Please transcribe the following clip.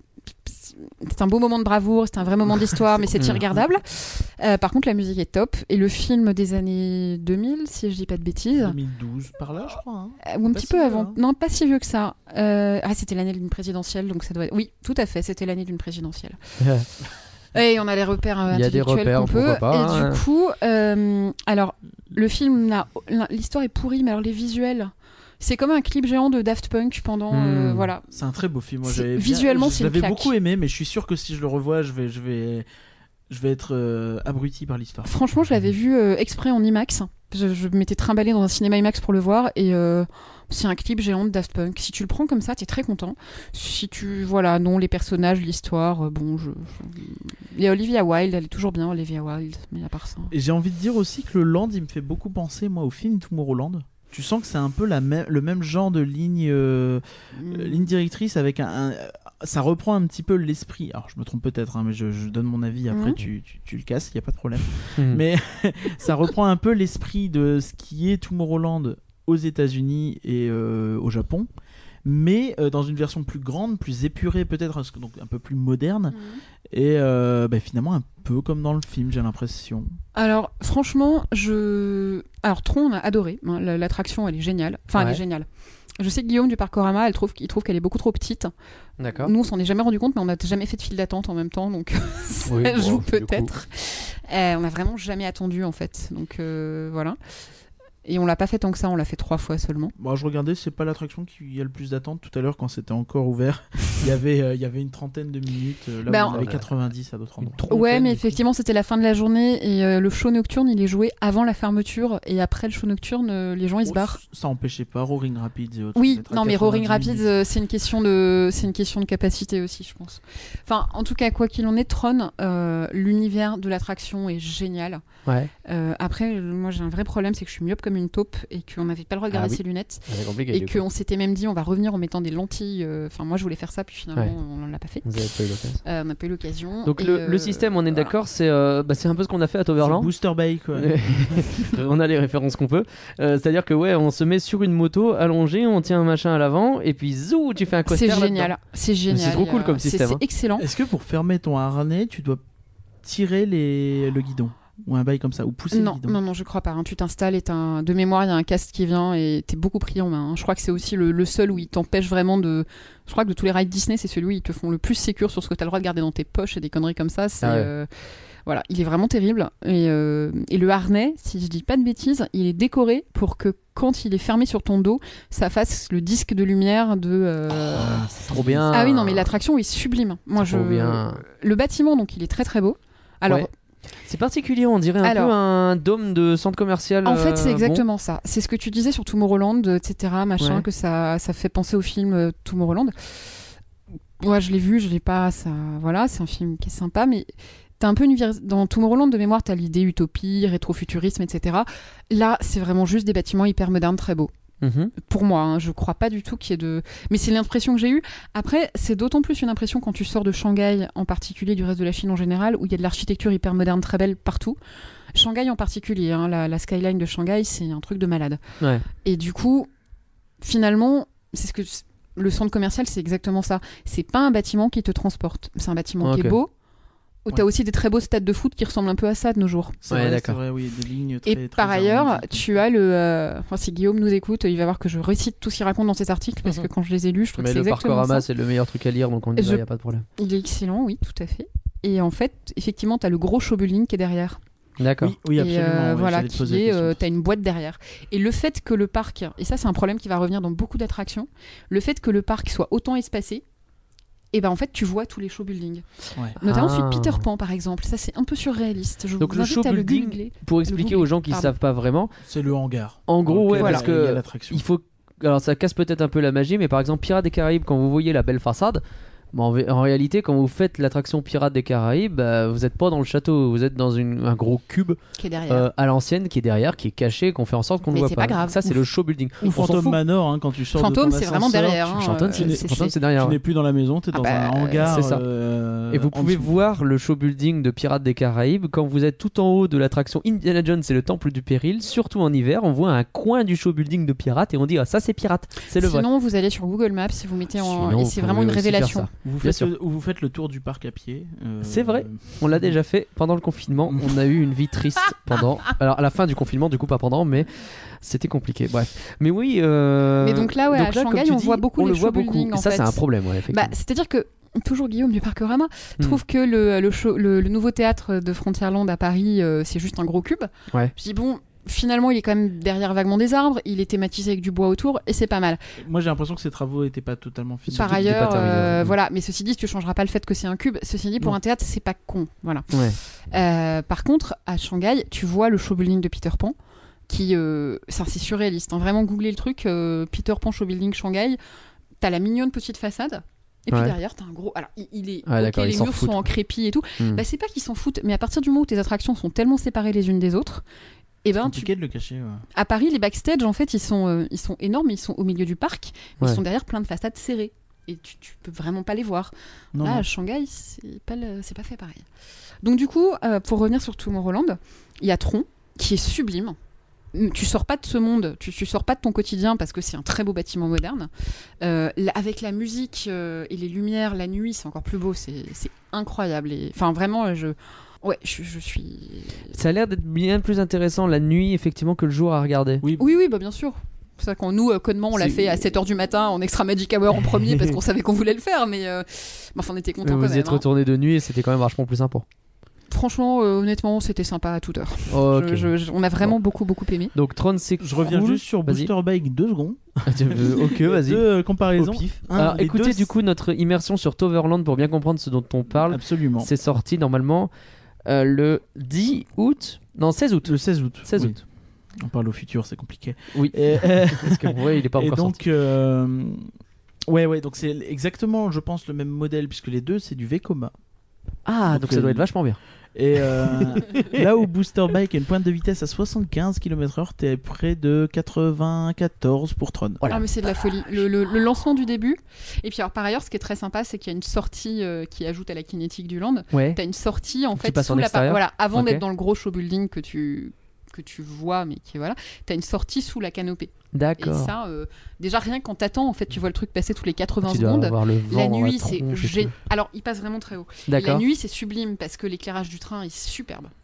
c'est un beau moment de bravoure, c'est un vrai moment d'histoire, mais Mm. c'est cool. irregardable. Euh, par contre, la musique est top. Et le film des années 2000, si je dis pas de bêtises, 2012 par là, je crois. hein. euh, ou un Pas petit si peu vieux, avant. hein. Non, pas si vieux que ça. Euh, ah, c'était l'année d'une présidentielle, donc ça doit être. Oui, tout à fait, c'était l'année d'une présidentielle. Et on a les repères euh, Il y a des intellectuels repères, qu'on peut. pourquoi pas, et hein. du coup, euh, alors, le film, n'a- l'histoire est pourrie, mais alors les visuels, c'est comme un clip géant de Daft Punk pendant. euh, Hmm. voilà. C'est un très beau film. Moi, C'est- j'avais bien- visuellement, je c'est une l'avais claque. beaucoup aimé, mais je suis sûr que si je le revois, je vais, je vais, je vais être euh, abruti par l'histoire. Franchement, je l'avais vu euh, exprès en IMAX. Je, je m'étais trimballée dans un cinéma IMAX pour le voir et euh, c'est un clip géant de Daft Punk. Si tu le prends comme ça, t'es très content. Si tu. Voilà, non, les personnages, l'histoire, euh, bon, je. je- Et Olivia Wilde, elle est toujours bien, Olivia Wilde, mais à part ça. Et j'ai envie de dire aussi que le Land, il me fait beaucoup penser, moi, au film Tomorrowland. Tu sens que c'est un peu la même, le même genre de ligne, euh, Mm. euh, ligne directrice avec un. un- euh, ça reprend un petit peu l'esprit. Alors, je me trompe peut-être, hein, mais je, je donne mon avis. Après, Mhm. tu, tu, tu le casses, il n'y a pas de problème. Hmm. Mais ça reprend un peu l'esprit de ce qui est Tomorrowland aux États-Unis et euh, au Japon, mais euh, dans une version plus grande, plus épurée peut-être, parce que- donc un peu plus moderne, et euh, bah, finalement un peu comme dans le film, j'ai l'impression. Alors, franchement, je. Alors, Tron, on a adoré. hein, la- L'attraction, elle est géniale. Enfin, elle Ouais. est géniale. Je sais que Guillaume du Parcorama, elle trouve, il trouve qu'elle est beaucoup trop petite. D'accord. Nous, on s'en est jamais rendu compte, mais on n'a jamais fait de file d'attente en même temps, donc ça Oui, bon, du joue coup. peut-être. Euh, on n'a vraiment jamais attendu, en fait. Donc, euh, voilà. Et on l'a pas fait tant que ça, on l'a fait trois fois seulement. Moi, je regardais, c'est pas l'attraction qui a le plus d'attente. Tout à l'heure, quand c'était encore ouvert, il y avait, euh, il y avait une trentaine de minutes. euh, là, Bah, on- on avait 90 à d'autres endroits. Ouais, mais du coup. effectivement, c'était la fin de la journée et euh, le show nocturne, il est joué avant la fermeture et après le show nocturne, euh, les gens, ils se barrent. Oh, Ça empêchait pas Roaring Rapids et autres. Oui, d'être à non, mais Roaring 90 Rapids, minutes. euh, c'est une question de, c'est une question de capacité aussi, je pense. Enfin, en tout cas, quoi qu'il en est, Tron, euh, l'univers de l'attraction est génial. Ouais. Euh, après, euh, moi, j'ai un vrai problème, c'est que je suis myope comme comme une taupe et qu'on n'avait pas le droit de Ah garder oui. ses lunettes. C'est compliqué. Et du coup. qu'on s'était même dit, on va revenir en mettant des lentilles. euh, Enfin, moi, je voulais faire ça, puis finalement, Ouais. on ne l'a pas fait. Vous avez pas eu l'occasion. Euh, on n'a pas eu l'occasion. Donc Et, le, le euh, système, on est voilà. d'accord, c'est euh, bah, c'est un peu ce qu'on a fait à Toverland. Booster Bay, quoi. on a les références qu'on peut. Euh, C'est-à-dire que ouais, on se met sur une moto allongée, on tient un machin à l'avant et puis zou, tu fais un C'est coaster. là-dedans. génial. C'est génial. trop Et, cool comme c'est- système, hein. C'est excellent. Est-ce que pour fermer ton harnais, tu dois tirer les... le guidon Ou un bail comme ça Ou pousser le Non, guidon non, non, je crois pas. hein. Tu t'installes et t'as un- de mémoire, il y a un casque qui vient et t'es beaucoup pris en main. hein. Je crois que c'est aussi le, le seul où il t'empêche vraiment de. Je crois que de tous les rides Disney, c'est celui où ils te font le plus sécure sur ce que t'as le droit de garder dans tes poches et des conneries comme ça. C'est, Ah ouais. euh, Voilà, il est vraiment terrible. Et, euh, et le harnais, si je dis pas de bêtises, il est décoré pour que quand il est fermé sur ton dos, ça fasse le disque de lumière de. euh, Ah, C'est trop bien. Ah oui, non, mais l'attraction est sublime. Moi, je. Trop bien. Le bâtiment, donc, il est très très beau. Alors, Ouais. C'est particulier, on dirait un Alors- peu un dôme de centre commercial. En euh, fait, c'est bon. exactement ça. C'est ce que tu disais sur Tomorrowland, euh, etc., machin, Ouais. que ça, ça fait penser au film euh, Tomorrowland. Moi, je l'ai vu, je l'ai pas. Ça, voilà, c'est un film qui est sympa, mais t'as un peu une vir- dans Tomorrowland de mémoire, t'as l'idée utopie, rétrofuturisme, etc. Là, c'est vraiment juste des bâtiments hyper modernes, très beaux. Mhm. Pour moi, hein, je crois pas du tout qu'il y ait de. Mais c'est l'impression que j'ai eue. Après, c'est d'autant plus une impression quand tu sors de Shanghai, en particulier du reste de la Chine en général, où il y a de l'architecture hyper moderne, très belle partout. Shanghai en particulier, hein, la, la skyline de Shanghai, c'est un truc de malade. Ouais. Et du coup, finalement, c'est ce que le centre commercial, c'est exactement ça. C'est pas un bâtiment qui te transporte. C'est un bâtiment qui Ok. est beau. Où Ouais. T'as aussi des très beaux stades de foot qui ressemblent un peu à ça de nos jours. C'est Ouais, vrai, d'accord. c'est vrai, oui, des lignes très, Et très par ailleurs, arrondies. tu as le. euh, enfin, si Guillaume nous écoute, il va voir que je récite tout ce qu'il raconte dans cet article parce que quand je les ai lus, je trouve Mais que c'est le exactement parcorama, ça. c'est le meilleur truc à lire, donc on y Je- va, y a pas de problème. Il est excellent, oui, tout à fait. Et en fait, effectivement, tu as le gros Shobuling qui est derrière. D'accord. Oui, oui, et absolument. euh, ouais, voilà, j'allais te qui poser la est. question. tu as une boîte derrière. Et le fait que le parc. Et ça, c'est un problème qui va revenir dans beaucoup d'attractions. Le fait que le parc soit autant espacé. Et ben en fait, tu vois tous les showbuildings. Ouais. Notamment Ah. celui de Peter Pan, par exemple. Ça, c'est un peu surréaliste. Je Donc vous le invite à le showbuilding- googler. Pour expliquer Google, aux gens qui ne pardon. savent pas vraiment, C'est le hangar. En gros, Dans ouais, lequel parce il y a que l'attraction. il faut. Alors ça casse peut-être un peu la magie, mais par exemple Pirates des Caraïbes, quand vous voyez la belle façade, bah, en, vé- en réalité, quand vous faites l'attraction Pirates des Caraïbes, bah, vous n'êtes pas dans le château, vous êtes dans une- un gros cube Qui est derrière. euh, à l'ancienne qui est derère, qui est caché, qu'on fait en sorte qu'on ne Mais voit c'est pas. pas grave. Ça c'est Ouf. le show building. Ou Phantom Manor, hein, quand tu sors Fantôme, de ton c'est vraiment ascenseur, derrière. hein, Chanton, euh, c'est c'est- Chanton, c'est- c'est derrière. Tu ouais. n'es plus dans la maison, tu es Ah dans bah, un hangar. hein. c'est ça. euh, Et vous en pouvez dessous. voir le show building de Pirates des Caraïbes quand vous êtes tout en haut de l'attraction Indiana Jones et le Temple du Péril, surtout en hiver, on voit un coin du show building de pirates et on dit ah ça c'est pirate, c'est le vrai. Sinon, vous allez sur Google Maps, vous mettez en. Sinon, et vous pouvez c'est vraiment une aussi faire révélation. ça. Ou vous, Bien faites sûr. le, ou vous faites le tour du parc à pied. euh, C'est vrai. On l'a déjà fait pendant le confinement. On a eu une vie triste pendant. Alors, à la fin du confinement, du coup, pas pendant, mais c'était compliqué. Bref. Mais oui. euh, Mais donc là, ouais, à comme Shanghai, tu on voit beaucoup on les le voit showbuilding, beaucoup. Et en ça, fait. c'est un problème, ouais, Bah, effectivement. C'est-à-dire que, toujours Guillaume du Parcorama, Hmm. trouve que le, le, show- le- le nouveau théâtre de Frontierland à Paris, euh, c'est juste un gros cube. Ouais. Je dis, bon, finalement, il est quand même derrière vaguement des arbres, il est thématisé avec du bois autour, et c'est pas mal. Moi, j'ai l'impression que ces travaux n'étaient pas totalement finis. Par qu'il est ailleurs, pas Mm. terminé, euh, ouais. voilà, mais ceci dit, tu changeras pas le fait que c'est un cube. Ceci dit, pour Non. un théâtre, c'est pas con. Voilà. Ouais. Euh, par contre, à Shanghai, tu vois le showbuilding de Peter Pan, qui, euh, ça, c'est surréaliste. hein. Vraiment, googlez le truc, euh, Peter Pan showbuilding Shanghai. T'as la mignonne petite façade, et puis Ouais. derrière, t'as un gros. Alors, il, il est. Ah, ok, d'accord, ils les s'en murs foutent. sont en crépi et tout. Hmm. Bah, c'est pas qu'ils s'en foutent, mais à partir du moment où tes attractions sont tellement séparées les unes des autres, et C'est ben, tu compliqué de le cacher. ouais. à Paris, les backstage, en fait, ils sont, euh, ils sont énormes, ils sont au milieu du parc, mais Ouais. ils sont derrière plein de façades serrées. Et tu, tu peux vraiment pas les voir. Non, Là, Ah, non. à Shanghai, c'est pas, le- c'est pas fait pareil. Donc, du coup, euh, pour revenir sur Tomorrowland, il y a Tron, qui est sublime. Mm, Tu sors pas de ce monde, tu, tu sors pas de ton quotidien parce que c'est un très beau bâtiment moderne. Euh, là, avec la musique euh, et les lumières, la nuit, c'est encore plus beau, c'est c'est incroyable. Et- Enfin, vraiment, je. Ouais, je, je suis. Ça a l'air d'être bien plus intéressant la nuit, effectivement, que le jour à regarder. Oui, Oui, oui, bah bien sûr. C'est pour ça qu'on nous, euh, connement, on l'a C'est- fait à 7h du matin en extra Magic Hour en premier parce qu'on savait qu'on voulait le faire, mais euh, bah, enfin, on était Mais contents quand vous y même. êtes hein. retourné de nuit et c'était quand même vachement plus sympa. Franchement, euh, honnêtement, c'était sympa à toute heure. Ok. Je- je- je- on a vraiment beaucoup, beaucoup aimé. Donc 36. Je reviens juste sur Vas-y. Booster Bike deux secondes. ok, vas-y. Deux euh, Au comparaisons. pif. Un, Alors, les écoutez deux, du coup notre immersion sur Toverland pour bien comprendre ce dont on parle. Absolument. C'est sorti normalement euh, le 10 août. Non, 16 août. Le 16 août. 16 Oui. août. On parle au futur, c'est compliqué. Oui. Et, euh, Parce que ouais, il est pas et encore sorti. donc, euh, ouais, ouais, donc c'est exactement, je pense, le même modèle puisque les deux c'est du Vekoma. Ah, donc, Donc, ça euh, doit être vachement bien. Et euh, là où Booster Bike a une pointe de vitesse à 75 km/h, t'es près de 94 pour Tron. Voilà. Ah, mais c'est de la folie. Le, le- le lancement du début. Et puis, alors, par ailleurs, ce qui est très sympa, c'est qu'il y a une sortie euh, qui ajoute à la kinétique du land. Ouais. T'as une sortie en Tu fait passes en sous la extérieur par- voilà avant Ok. d'être dans le gros show building que tu que tu vois mais qui voilà t'as une sortie sous la canopée et D'accord. ça euh, déjà rien qu'en t'attends en fait tu vois le truc passer tous les 80 Tu dois secondes avoir le la vent dans nuit c'est tronche et gé- tout. alors il passe vraiment très haut Et la D'accord. nuit c'est sublime parce que l'éclairage du train est superbe